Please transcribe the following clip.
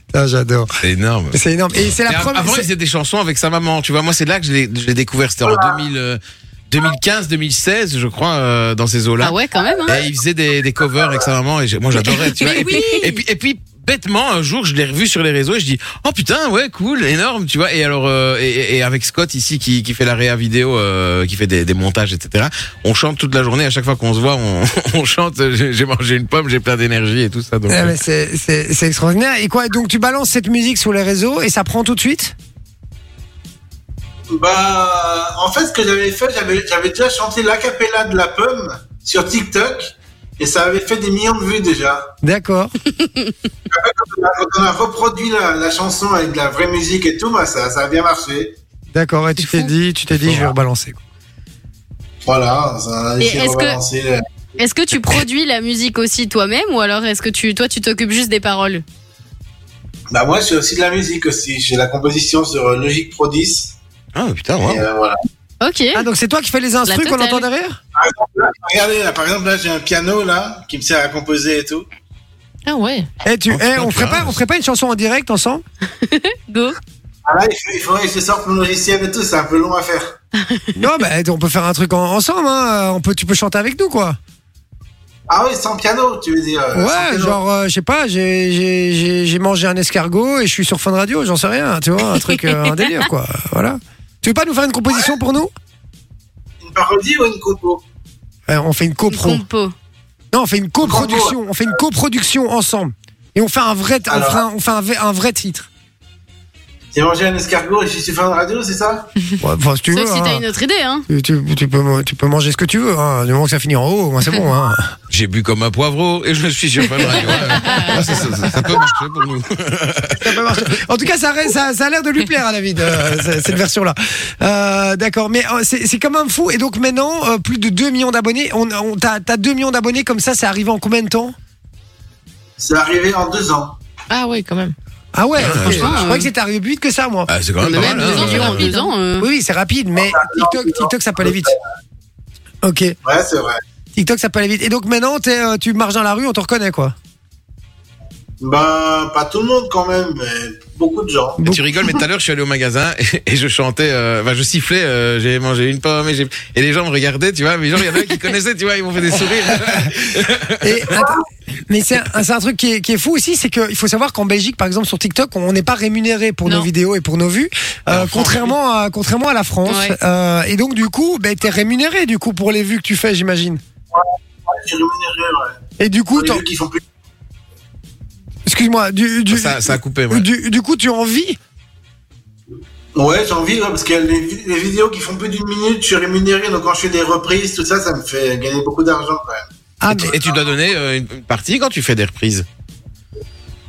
Ah, J'adore. C'est énorme. C'est énorme. Et c'est la Mais av- première. Avant, il c'est- faisait des chansons avec sa maman. Tu vois, moi, c'est là que je l'ai je l'ai découvert. C'était en 2000, euh, 2015, 2016, je crois, euh, dans ces eaux-là. Ah ouais, quand même. Hein. Et il faisait des, des covers avec sa maman. Et j'ai- moi, j'adorais. Tu vois. Et, puis, et puis, et puis, bêtement, un jour, je l'ai revu sur les réseaux et je dis, oh putain, ouais, cool, énorme, tu vois. Et alors, euh, et- et, et avec Scott ici qui, qui fait la réa vidéo, euh, qui fait des, des montages, etc. On chante toute la journée. À chaque fois qu'on se voit, on, on chante. euh, J'ai j'ai mangé une pomme, j'ai plein d'énergie et tout ça. Donc, Ah, euh, mais C'est c'est- c'est extraordinaire. Et quoi Donc tu balances cette musique sur les réseaux et ça prend tout de suite Bah, en fait, ce que j'avais fait, j'avais, j'avais déjà chanté l'acapella de la pomme sur TikTok et ça avait fait des millions de vues déjà. D'accord. Quand on a reproduit la, la chanson avec de la vraie musique et tout, bah, ça, ça a bien marché. D'accord. Et tu t'es dit, tu t'es dit, je vais rebalancer. quoi. Voilà, ça a Et essayé de est-ce que- rebalancer, euh, Est-ce que tu produis la musique aussi toi-même ou alors est-ce que tu, toi, tu t'occupes juste des paroles Bah moi, j'ai aussi de la musique aussi. J'ai la composition sur euh, Logic Pro 10. ah putain, Et, ouais. euh, voilà. Ok. Ah donc c'est toi qui fais les Eh. La instrus qu'on totale. entend derrière Regardez là, par exemple là, j'ai un piano là qui me sert à composer et tout. Ah ouais. Eh tu, Oh, eh, putain, on ferait tu pas, as- on ferait pas une chanson en direct ensemble Go. Ah là, il faut- il faudrait que je sorte mon logiciel et tout. C'est un peu long à faire. Euh, Non, bah on peut faire un truc en- ensemble. Hein. On peut, tu peux chanter avec nous quoi. Ah oui, sans piano, tu veux dire. euh, sans Ouais, piano. genre, euh, je sais pas, j'ai- j'ai j'ai- j'ai mangé un escargot et je suis sur Fun Radio, j'en sais rien, tu vois, un truc, euh, un délire, quoi. Voilà. Tu veux pas nous faire une composition pour nous Une parodie ou une compo Euh, On fait une Une copro. compo. Non, on fait une coproduction. On fait une coproduction ensemble. Et on fait un vrai, on Alors. fait un, on fait un vrai- un vrai titre. J'ai mangé un escargot et je suis fan de radio, c'est ça Ouais, Enfin, si tu veux. Sauf si t'as hein. une autre idée, hein. Tu, tu- tu peux, tu peux manger ce que tu veux, hein. du moment que ça finit en haut, moi c'est bon. Hein. J'ai bu comme un poivreau et je suis sur Fun Radio. Ouais, Ah, ça, ça- ça- ça peut marcher pour nous. Ça peut marcher. En tout cas, ça, reste- ça, ça a l'air de lui plaire à David, euh, c- cette version-là. Euh, D'accord, mais euh, c'est c'est quand même fou. Et donc maintenant, euh, plus de 2 millions d'abonnés. On, on, T'as t'as 2 millions d'abonnés comme ça, c'est arrivé en combien de temps C'est arrivé en deux ans. Ah ouais, quand même. Ah ouais, franchement, franchement, je euh. crois que c'était arrivé plus vite que ça, moi. Ah, c'est quand même Mais pas même mal. deux ans, hein. c'est En rapide. deux ans, euh, Oui, oui, c'est rapide, mais TikTok, TikTok, ça peut aller vite. Ok, Ouais, c'est vrai. TikTok, ça peut aller vite. Et donc maintenant, t'es, euh, tu marches dans la rue, on te reconnaît, quoi. Bah, pas tout le monde quand même, mais beaucoup de gens. Et tu rigoles, mais tout à l'heure, je suis allé au magasin et, et je chantais, euh, bah, je sifflais, euh, j'ai mangé une pomme et, j'ai- et les gens me regardaient, tu vois, mais genre, il y en a qui connaissaient, tu vois, ils m'ont fait des sourires. Et, attends, mais c'est un, c'est un truc qui est, qui est fou aussi, c'est qu'il faut savoir qu'en Belgique, par exemple, sur TikTok, on n'est pas rémunéré pour nos Non. vidéos et pour nos vues, euh, en France, contrairement, à, contrairement à la France. Ouais. Euh, et donc, du coup, ben, t'es rémunéré du coup pour les vues que tu fais, j'imagine. Je suis rémunéré, ouais. Et du coup, Pour les t'en- gens qui font plus. excuse-moi, du, du, ça, ça a coupé, ouais. du, du coup, tu en vis Ouais, j'ai envie, ouais, parce que les, vi- les vidéos qui font plus d'une minute, je suis rémunéré. Donc quand je fais des reprises, tout ça, ça me fait gagner beaucoup d'argent quand même. ah, Et tu- mais- Et tu dois donner euh, une une partie quand tu fais des reprises.